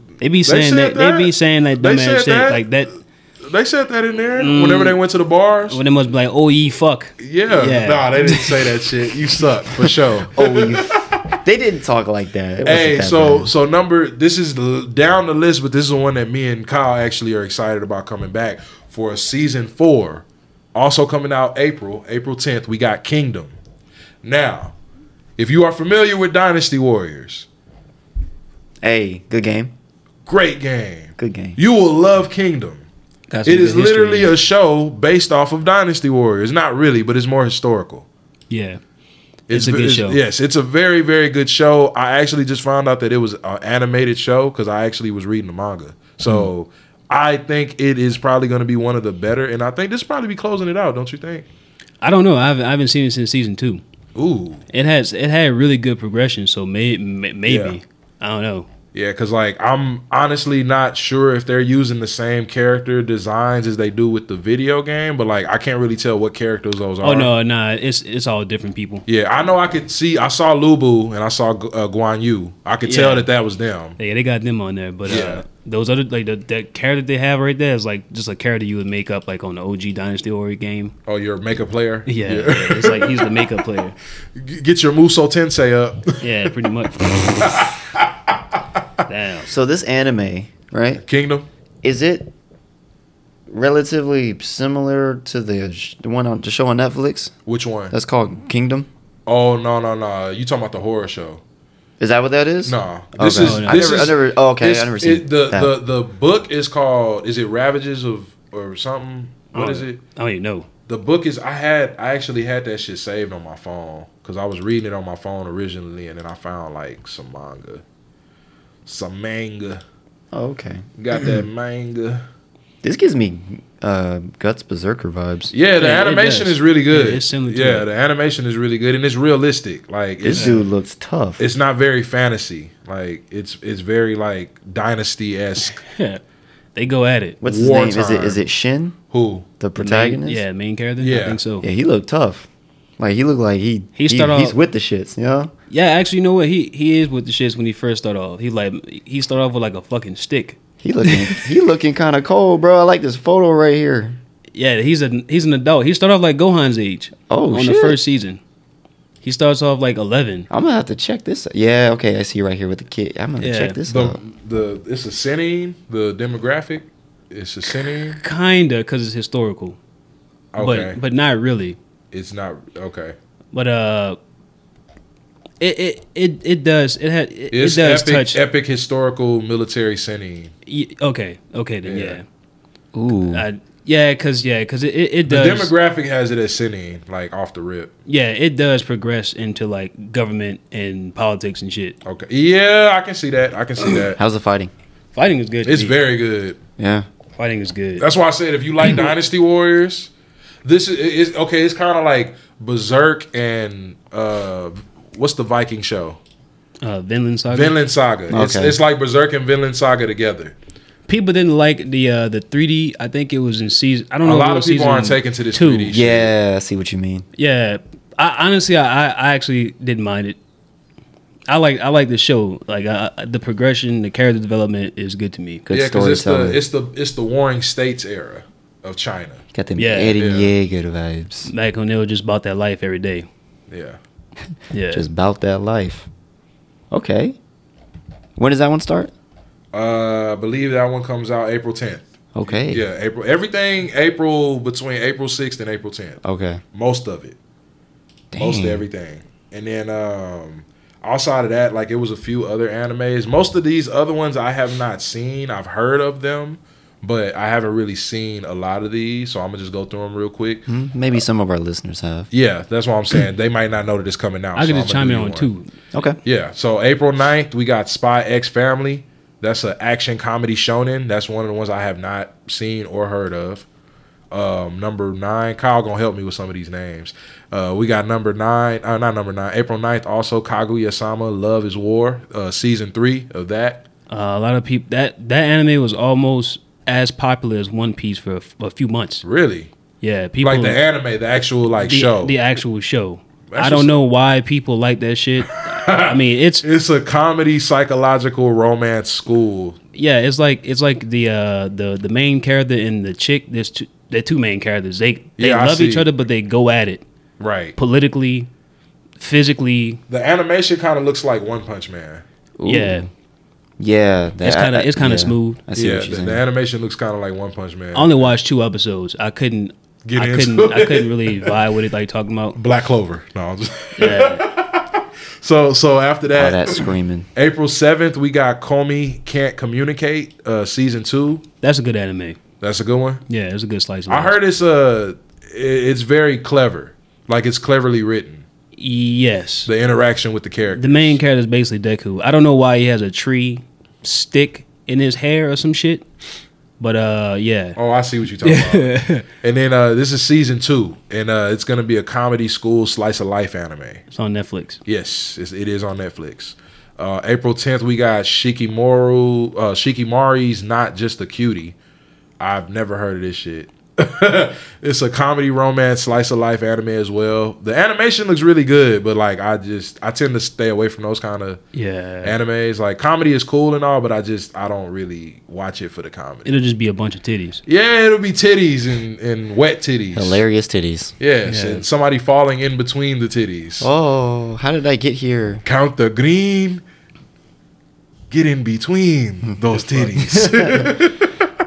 They be saying said that, that. They be saying like They dumb said ass shit. that. Like that. they said that in there whenever they went to the bars. Mm. When they must be like, oh ye fuck. yeah. Yeah. nah, they didn't say that shit. You suck for sure. Oh, you- they didn't talk like that. It wasn't Hey, that so bad. so number this is l- down the list, but this is the one that me and Kyle actually are excited about coming back for season four. Also coming out April, April 10th, we got Kingdom. Now, if you are familiar with Dynasty Warriors, hey, good game, great game. good game. You will love Kingdom. That's It what is the history literally is. a show based off of Dynasty Warriors. Not really, but it's more historical. yeah. It's a ve- good show. Yes, it's a very, very good show. I actually just found out that it was an animated show because I actually was reading the manga. Hmm. So I think it is probably going to be one of the better, and I think this will probably be closing it out, don't you think? I don't know. I haven't, I haven't seen it since season two. Ooh, It has it had really good progression. So may, may, maybe Yeah. I don't know. yeah, because like I'm honestly not sure if they're using the same character designs as they do with the video game, but like I can't really tell what characters those are. Oh no, nah. It's it's all different people. Yeah, I know. I could see. I saw Lubu and I saw uh, Guan Yu. I could tell Yeah. that that was them. Yeah, they got them on there. But Yeah. uh, those other like the, that character they have right there is like just a character you would make up like on the OG Dynasty Warrior game. Oh, you're a makeup player. Yeah, yeah, it's like he's the makeup player. G- Get your Muso Tensei up. Yeah, pretty much. Damn. So this anime, right? Kingdom. is it relatively similar to the, sh- the one on the show on Netflix Which one? that's called Kingdom? oh no no no! You talking about the horror show? Is that what that is? No, this Okay. is Oh, no. I this never, is I never. Oh, okay, this- I never seen it- the that. the the book is called is it Ravages of or something? What is it? I don't even know. The book is I had I actually had that shit saved on my phone because I was reading it on my phone originally and then I found like some manga, some manga. oh, okay. Got that manga. This gives me uh, guts berserker vibes. Yeah, the Yeah, it animation does. is really good. Yeah, it's similar to yeah, it. the animation is really good and it's realistic. Like This it's dude looks tough. it's not very fantasy. Like it's it's very like dynasty esque. Yeah, they go at it. What's his name? Is it is wartime. it Shin, Who? the The main- protagonist? yeah, main character. Yeah. I think so. yeah. He looked tough. Like he looked like he, he, He started he's off- with the shits. You know. Yeah, actually, you know what? He he is with the shits when he first started off. He like he started off with like a fucking stick. He looking he looking kind of cold, bro. I like this photo right here. Yeah, he's a he's an adult. He started off like Gohan's age. Oh, on shit. the first season, he starts off like eleven. I'm gonna have to check this. Out. Yeah, okay, I see right here with the kid. I'm gonna Yeah. check this The out. the it's a Senine, the demographic. It's a Senine. Kinda, because it's historical, Okay. but but not really. it's not okay. But uh, it it it, it does it had it, it It's does epic, touch. epic historical military Senine. y- okay, okay then Yeah. yeah, Ooh, I- yeah, cause yeah, cause it it, it The does. demographic has it as Senine, like off the rip. yeah, it does progress into like government and politics and shit. Okay. Yeah, I can see that. I can see that. how's the fighting? Fighting is good. to It's Uh, me. very good. Yeah, fighting is good. That's why I said if you like Dynasty Warriors, this is it- it's, okay. It's kind of like Berserk and uh, what's the Viking show? Uh, Vinland Saga. Vinland Saga. It's, Okay. it's like Berserk and Vinland Saga together. People didn't like the uh, the 3D. I think it was in season. I don't know. A if it lot of was people season aren't taking to this two. 3D shit. yeah, I see what you mean. Yeah, I, honestly, I, I I actually didn't mind it. I like I like the show. Like I, I- the progression, the character development is good to me. Good yeah, because it's the storytelling. it's the it's the Warring States era of China. Got them Yeah, Eddie yeah. Yeager vibes. Mac O'Neill just bought that life every day. Yeah, Yeah, Just about that life. Okay, when does that one start? uh, I believe that one comes out April tenth. Okay. Yeah, April. Everything April between April sixth and April tenth. Okay. most of it, most of Damn. everything. And then um, outside of that, like it was a few other animes. Most of these other ones I have not seen. I've heard of them, but I haven't really seen a lot of these. So I'm gonna just go through them real quick. Hmm, Maybe some of our listeners have. Yeah, that's what I'm saying. they might not know that it's coming out. I could so just I'ma chime do in you on one. two. Okay. Yeah. So April 9th, we got Spy X Family. That's an action comedy shonen. That's one of the ones I have not seen or heard of. Um, number nine, Kyle gonna help me with some of these names. Uh, we got number nine, uh, not number nine, April 9th, also Kaguya Sama, Love is War, uh, season three of that. Uh, a lot of people that that anime was almost as popular as One Piece for a, f- a few months. Really? Yeah, people Like the anime, the actual like the, show. the actual show. That's I don't just- know why people like that shit. I mean, it's it's a comedy, psychological, romance school. yeah, it's like it's like the uh the the main character and the chick. There's two, the two main characters. They they Yeah, I love each see. other, but they go at it Right. politically, physically. The animation kind of looks like One Punch Man. Ooh. Yeah, Yeah. That, It's kinda- I- I- it's kinda yeah. smooth. I see Yeah, what the, you're the saying. animation looks kind of like One Punch Man. I only watched two episodes. I couldn't. Get I into couldn't. it. I couldn't really vibe with it. Like talking about. Black Clover. No, I'm just- Yeah, so so after All that, that screaming. April seventh, we got Comey can't communicate uh, season two. that's a good anime. That's a good one. Yeah, it's a good slice. Of I life. heard it's uh i- it's very clever. Like it's cleverly written. Yes, The interaction with the character. the main character is basically Deku. I don't know why he has a tree stick in his hair or some shit, but uh, yeah. Oh, I see what you're talking about. And then uh, this is season two, and uh, it's gonna be a comedy school slice of life anime. It's on Netflix. Yes, it's, it is on Netflix. Uh, April 10th, we got Shikimoru, uh, Shikimari's Not Just a Cutie. I've never heard of this shit. it's a comedy romance slice of life anime as well. The animation looks really good, but like I just I tend to stay away from those kind of Yeah. animes. Like comedy is cool and all, but I just I don't really watch it for the comedy. It'll just be a bunch of titties. yeah, it'll be titties and, and wet titties. Hilarious titties. Yes, Yeah. and somebody falling in between the titties. Oh, how did I get here? count the green, get in between those titties.